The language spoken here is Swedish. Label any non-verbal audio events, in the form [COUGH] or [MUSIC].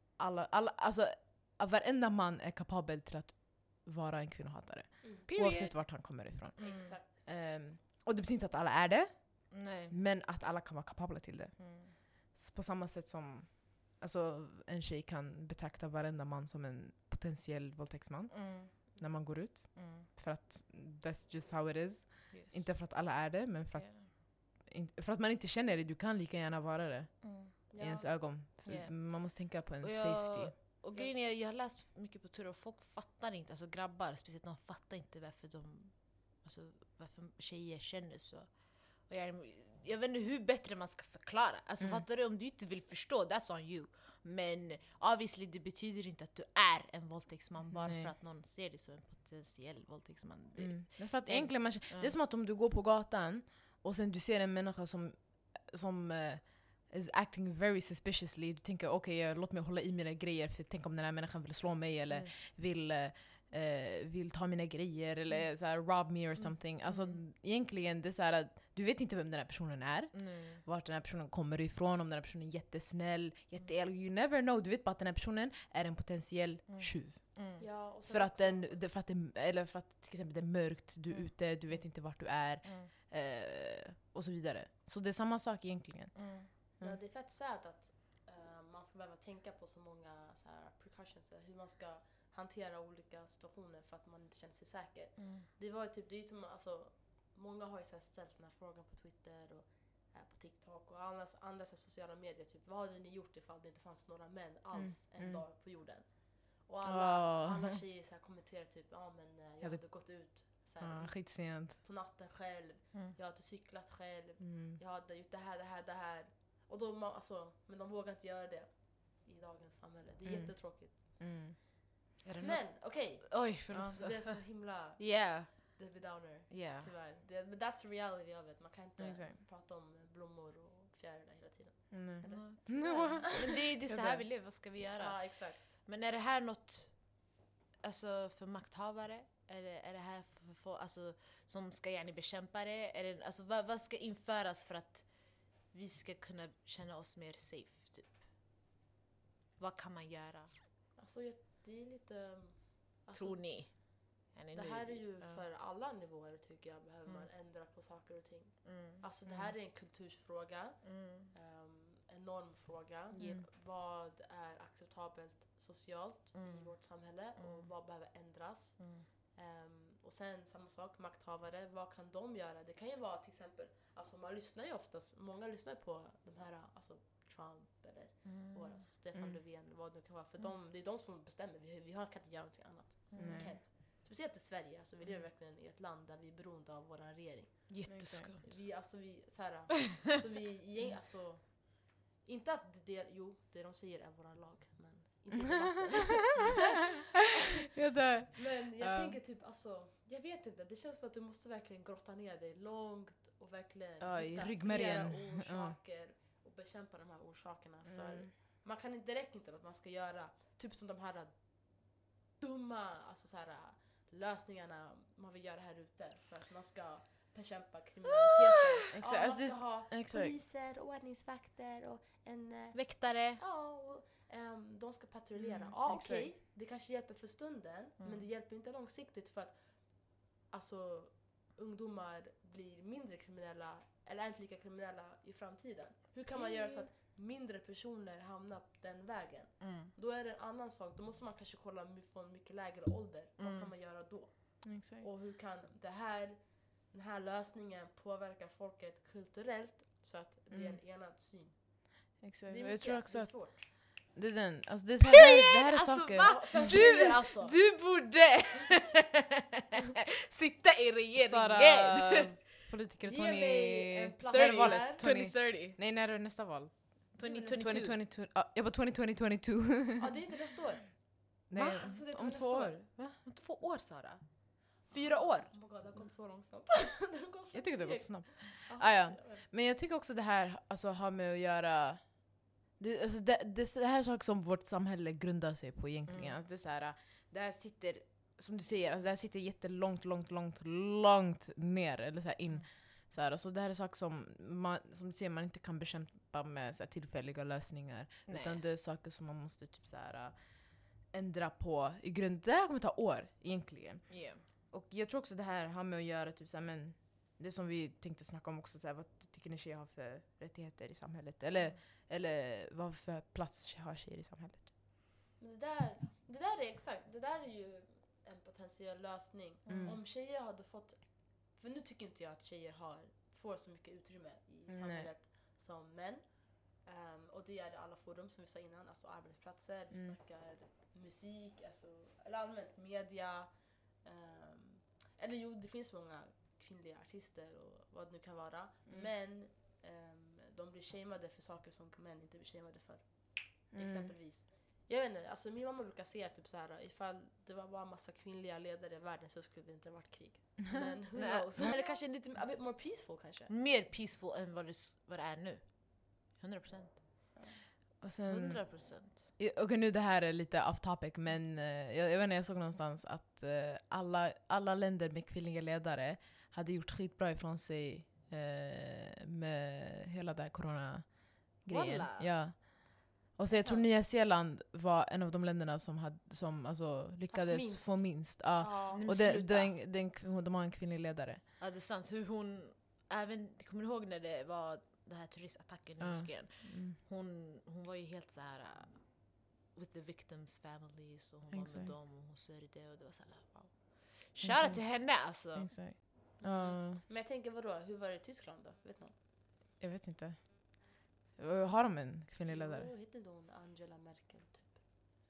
alla, alla alltså varenda man är kapabel till att vara en kvinnohatare. Mm. Oavsett vart han kommer ifrån. Mm. Ehm, och det betyder inte att alla är det, Nej. men att alla kan vara kapabla till det. Mm. På samma sätt som alltså, en tjej kan betrakta varenda man som en potentiell våldtäktsman Mm. När man går ut. Mm. För att that's just how it is. Yes. Inte för att alla är det, men för att, Yeah. in, för att man inte känner det. Du kan lika gärna vara det Mm. i ens ögon. Yeah. Man måste tänka på en Och safety. jag, Och grejen är, jag har läst mycket på Twitter och folk fattar inte, alltså grabbar speciellt, de fattar inte varför de, alltså varför tjejer känner så. Och jag, jag vet inte hur bättre man ska förklara. Alltså Mm. fattar du? Om du inte vill förstå, that's on you. Men obviously det betyder inte att du är en våldtäktsman bara Nej. för att någon ser dig som en potentiell våldtäktsman. Det- Mm. Att det- man, ja. det är som att om du går på gatan och sen du ser en människa som, som eh, is acting very suspiciously. Du tänker okej, eh, låt mig hålla i mina grejer för tänk om den här människan vill slå mig eller Mm. vill, eh, eh, vill ta mina grejer eller så här, rob me or something. Alltså Mm. egentligen, det är så här, att du vet inte vem den här personen är. Mm. Vart den här personen kommer ifrån, om den här personen är jättesnäll, jätteelak. You never know. Du vet bara att den här personen är en potentiell Mm. tjuv. Mm. Ja, För att, också- den, det- för, att det, eller för att till exempel det är mörkt, du är Mm. ute, du vet inte vart du är. Mm. Eh, och så vidare. Så det är samma sak egentligen. Mm. Ja, Mm. det är fett sad att eh, man ska behöva tänka på så många så här, precautions, hur man ska hantera olika situationer för att man inte känner sig säker. Mm. Det var ju typ, det är som, alltså, många har ju så ställt den här frågan på Twitter och eh, på TikTok och andra, andra så sociala medier. Typ, vad hade ni gjort ifall det inte fanns några män alls en mm. dag på jorden? Och alla, Oh. alla tjejer så här kommenterar typ, ja men eh, jag hade- gått ut så här, Ah, skitsent. på natten själv, Mm. jag hade cyklat själv, Mm. jag hade gjort det här, det här, det här. Och då, alltså, men de vågar inte göra det i dagens samhälle. Det är Mm. jättetråkigt. Men okej, Oj, alltså, förlåt. det är så himla Yeah. Debbie Downer. Yeah. Tyvärr. Det, men that's the reality of it. Man kan inte Exakt. prata om blommor och fjärilar hela tiden. Mm. Eller? No. [LAUGHS] Men det, [LAUGHS] det är så här vi lever, vad ska vi göra? Ja, exakt. Men är det här något alltså, för makthavare? Är det, är det här för folk alltså, som ska gärna bekämpa det? Är det alltså, vad, vad ska införas för att vi ska kunna känna oss mer safe? Typ? Vad kan man göra, Alltså, jag, det är lite... Alltså, tror ni? Ni Det här är ju ja. för alla nivåer tycker jag behöver Mm. man ändra på saker och ting. Mm. Alltså det här är en kultursfråga, Mm. um, en normfråga. Mm. Vad är acceptabelt socialt i Mm. vårt samhälle och Mm. vad behöver ändras? Mm. Ehm, och sen samma sak, makthavare, vad kan de göra? Det kan ju vara till exempel, alltså man lyssnar ju oftast, många lyssnar på de här, alltså Trump eller Mm. och alltså Stefan Mm. Löfven, vad det nu kan vara. För Mm. de, det är de som bestämmer, vi, vi har- kan inte göra någonting annat. Alltså, kan inte. Speciellt i Sverige, alltså, vi lever Mm. verkligen i ett land där vi är beroende av vår regering. Jätteskumt. Vi, alltså, vi, så här, [LAUGHS] så vi, gäng- alltså, inte att det, jo, det de säger är vår lag, men inte i debatten. [LAUGHS] jag dör. Men jag Ja. tänker typ alltså, jag vet inte, det känns som att du måste verkligen grotta ner dig långt och verkligen i hitta flera [LAUGHS] orsaker och bekämpa de här orsakerna. För Mm. man kan inte direkt inte att man ska göra typ som de här dumma alltså så här, lösningarna man vill göra här ute för att man ska bekämpa kriminaliteten. Exakt, Ja, alltså man det- ska ha exakt. poliser ordningsvakter och en eh, Väktare. Ja, och, ehm, de ska patrullera. Mm, ja, okej, det kanske hjälper för stunden, Mm. men det hjälper inte långsiktigt för att alltså, ungdomar blir mindre kriminella, eller är inte lika kriminella i framtiden. Hur kan man göra så att mindre personer hamnar den vägen? Mm. Då är det en annan sak, då måste man kanske kolla från mycket lägre ålder. Vad Mm. kan man göra då? Exakt. Och hur kan det här, den här lösningen påverka folket kulturellt så att det är en Mm. enad syn? Exakt. Det är Jag mycket, tror alltså, också det är svårt. det är den. Alltså det, är här, det, här, är Alltså, saker. va? Du- alltså. Du borde [LAUGHS] [LAUGHS] sitta i regeringen! Sara, politiker Ge mig en 20... plats Third här. valet. 20, 2030. nej, när är nästa val? 2022. 2022. Ja, jag bara 2022. Ja, det är inte nästa år. [LAUGHS] Nej, Va? Så det är om nästa två år. år. Va? Om två år Sara. Fyra år. Oh my God, det har gått så långsamt. [LAUGHS] Jag tycker det har gått snabbt. Ah, ja. Men jag tycker också det här alltså, har med att göra... Det, alltså, det, det, det här är saker som vårt samhälle grundar sig på egentligen. Mm. Alltså, det, är så här, det här sitter, som du säger, alltså, det här sitter jättelångt, långt, långt, långt ner. Eller så här, in. Mm. Så här, alltså, det här är saker som, man, som du säger, man inte kan bekämpa med så här, tillfälliga lösningar. Utan Nej. det är saker som man måste typ, så här, ändra på i grunden. Det här kommer ta år egentligen. Yeah. Och jag tror också det här har med att göra, typ såhär, men det som vi tänkte snacka om också, såhär, vad tycker ni tjejer har för rättigheter i samhället? Eller, eller vad för plats har tjejer i samhället? Men det där, det där är exakt, det där är ju en potentiell lösning. Mm. Om tjejer hade fått, för nu tycker inte jag att tjejer har, får så mycket utrymme i Nej. samhället som män. Ehm, och det är i alla forum som vi sa innan, alltså arbetsplatser, vi Mm. snackar musik, alltså, eller allmänt media. ehm, eller jo, det finns många kvinnliga artister och vad det nu kan vara. Mm. Men ehm, de blir shameade för saker som män inte blir shameade för. Mm. Exempelvis. Jag vet inte, alltså min mamma brukar säga typ så här, ifall det var bara massa kvinnliga ledare i världen så skulle det inte varit krig. [LAUGHS] Men who knows? Eller kanske lite a bit more peaceful kanske. Mer peaceful än vad det, vad det är nu. 100 procent. Och sen, 100 procent. Okej nu det här är lite off topic men eh, jag, jag vet inte, jag såg någonstans att eh, alla, alla länder med kvinnliga ledare hade gjort skitbra ifrån sig eh, med hela den här corona-grejen. Ja. Och så jag tror. Nya Zeeland var en av de länderna som, hade, som alltså, lyckades minst. få minst. Ja. Ja. Och det, den, den, de har en kvinnlig ledare. Ja det är sant. Hur hon, även, kommer du ihåg när det var den här turistattacken i Ja. moskén? Mm. Hon, hon var ju helt så här uh, with the victims families och hon var Exakt. med dem och hon sörjde och det var så här wow. Shoutout till henne alltså! Exakt. Ja, Men jag tänker vadå, hur var det i Tyskland då? Vet någon? jag vet inte. Eh, Har de en kvinnlig ledare? Jo, hette inte hon Angela Merkel typ?